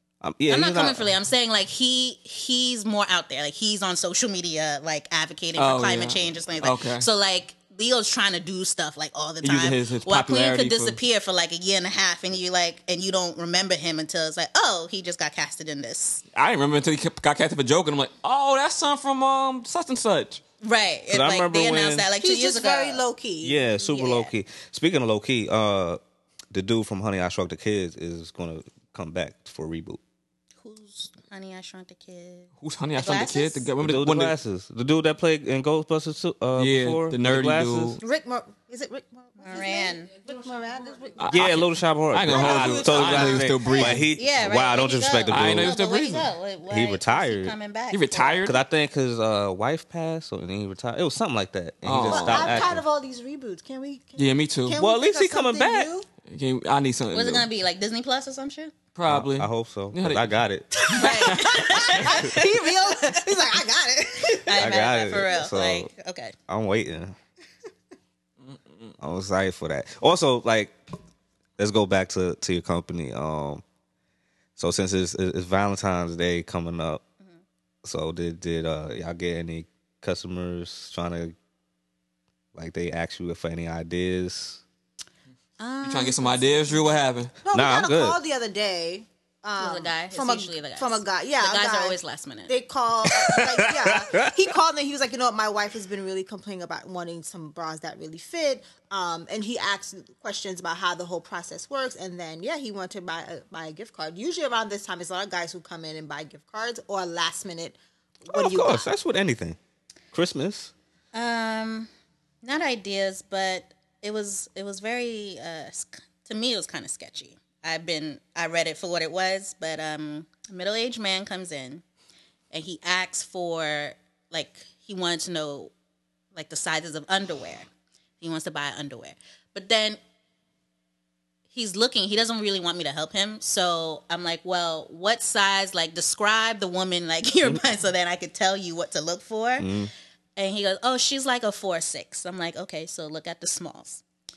Um, yeah, i'm not he's coming for leo i'm saying like he he's more out there like he's on social media like advocating Oh, for climate yeah. change and things like Okay. so like Leo's trying to do stuff like all the He uses time. his- his while Queen popularity could for- disappear for like a year and a half, and you like, and you don't remember him until it's like, oh, he just got casted in this, I didn't remember until he kept- got casted for Joker. And I'm like, oh, that's son from um such and such. right? And, I like remember they announced when- that like two He's years just ago. very low key. Yeah, super low key. Speaking of low key, uh, the dude from Honey I Shrunk the Kids is gonna come back for a reboot. Who's Honey I Shrunk the Kid? Who's honey? I shot the kid. glasses? The, guy- The remember dude the, with one the that- glasses, the dude that played in Ghostbusters too, uh, Yeah, before, the with nerdy glasses. dude. Rick Mor- is it Rick Mor- what's his Moran. name? Rick Moran. Is Rick- Yeah, Little Shop of Horrors. I ain't gonna hold you. I didn't know he was still breathing. But he, Yeah, right. Wow, don't Where'd he disrespect the go? I ain't know he dude. was still No, but where'd he breathing. go? Why- why He is retired. coming back. He retired. Because I think his uh, wife passed, or then he retired. It was something like that, and he Oh. just Well, stopped I'm acting. tired of all these reboots. Can we? Can Yeah, me too. can Well, we at least think he of coming something back. new? Can- I need something. Was it new. gonna be like Disney Plus or some shit? Probably. I hope so. 'cause Yeah, they- I got it. He real. He's like, I got it. I, got got it, it for real. so- Like okay, I'm waiting. I'm excited for that. Also, like, let's go back to to your company. Um, so since it's, it's Valentine's Day coming up, so did did uh y'all get any customers trying to like they ask you for any ideas? You trying to get some ideas, Drew? What happened? No, we Nah, I'm got a good. call the other day. Um, was a guy. It's from a usually the guys. from a guy. Yeah, the a guys guy. are always last minute. They call. Like, yeah, he called and he was like, you know what, my wife has been really complaining about wanting some bras that really fit. Um, and he asked questions about how the whole process works, and then yeah, he wanted to buy a, buy a gift card. Usually around this time, it's a lot of guys who come in and buy gift cards or last minute. What Oh, do of you course, got? that's with anything. Christmas. um, not ideas, but it was it was very uh sk- to me it was kind of sketchy. I've been I read it for what it was, but um, a middle aged man comes in and he asks for like he wanted to know like the sizes of underwear. He wants to buy underwear. But then he's looking, he doesn't really want me to help him. So I'm like, well, what size? Like, describe the woman like you're buying so then I could tell you what to look for. And he goes, oh, she's like a four six. I'm like, okay, so look at the smalls.